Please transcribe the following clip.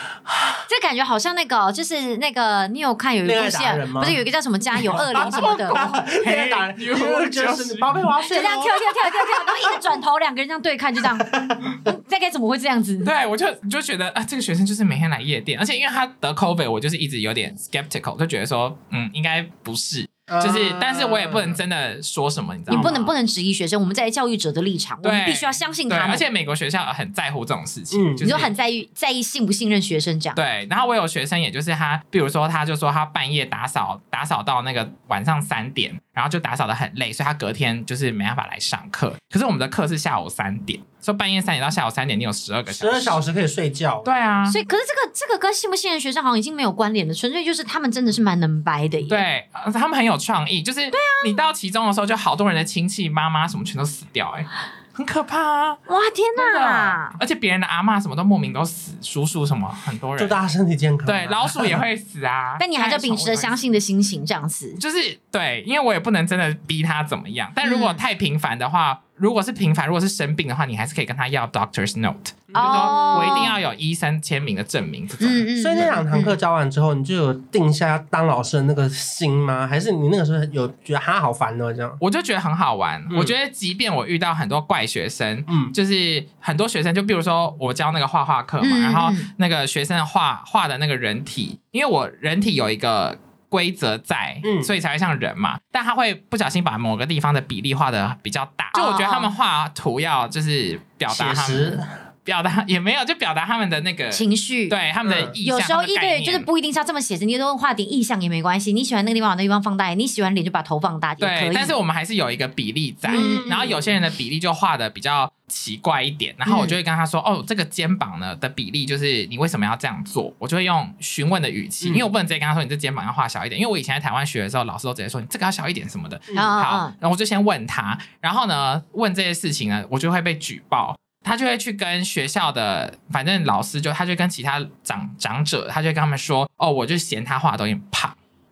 这感觉好像那个哦就是那个，你有看有一恋爱部戏啊达人吗不是有一个叫什 么 家有恶灵什么的，天打人，因为就是宝贝，我要就睡这了样哦。跳跳跳跳跳，然后一直转头，两个人这样对看，就 这样，嗯大概怎么会这样子？对，我就就觉得啊，这个学生就是每天来夜店，而且因为他得 COVID，我就是一直有点 skeptical，就觉得说，嗯，应该不是，就是，但是我也不能真的说什么，你知道呃你吗？不能不能质疑学生，我们在教育者的立场，我对们必须要相信对，他而们。且美国学校很在乎这种事情，嗯就是你就很在意在意信不信任学生这样，对。然后我有学生，也就是他，比如说他就说他半夜打扫，打扫到那个晚上三点，然后就打扫的很累，所以他隔天就是没办法来上课。可是我们的课是下午三点，说半夜三点到下午三点，你有十二个十二小时可以睡觉。对啊，所以可是这个这个跟信不信任学生好像已经没有关联了，纯粹就是他们真的是蛮能掰的耶。对，呃他们很有创意，就是啊你到其中的时候，就好多人的亲戚、妈妈什么全都死掉、哎，很可怕啊！哇天真的哪，！而且别人的阿嬷什么都莫名都死，叔叔什么很多祝人，大家身体健康。啊对，老鼠也会死啊。 但你还是秉持着相信，信的心情这样子。就是对，因为我也不能真的逼他怎么样。但如果嗯太频繁的话，如果是频繁，如果是生病的话，你还是可以跟他要 doctor's note，就说哦我一定要有医生签名的证明这种。嗯嗯，所以那两堂课嗯，教完之后，你就有定下要当老师的那个心吗？还是你那个时候有觉得他好烦哦这样？我就觉得很好玩。嗯我觉得即便我遇到很多怪学生，嗯，就是很多学生，就比如说我教那个画画课嘛，嗯然后那个学生画画的那个人体，因为我人体有一个规则在，嗯所以才会像人嘛。但他会不小心把某个地方的比例画的比较大，就我觉得他们画图要就是表达写他实们，表达也没有，就表达他们的那个情绪。对他们的嗯意向，有时候他们的一概个人就是念不一定是要这么写着，你都画点意象也没关系。你喜欢那个地方，把那个地方放大一点；你喜欢脸，就把头放大一点。也可对以，但是我们还是有一个比例在，嗯然后有些人的比例就画的比较奇怪一点，然后我就会跟他说，哦，这个肩膀呢的比例就是你为什么要这样做？我就会用询问的语气，嗯因为我不能直接跟他说你这肩膀要画小一点，因为我以前在台湾学的时候，老师都直接说你这个要小一点什么的。啊啊好啊，，然后我就先问他，然后呢问这些事情呢，我就会被举报。他就会去跟学校的，反正老师就，他就跟其他长长者，他就会跟他们说，哦，我就嫌他画的东西很胖，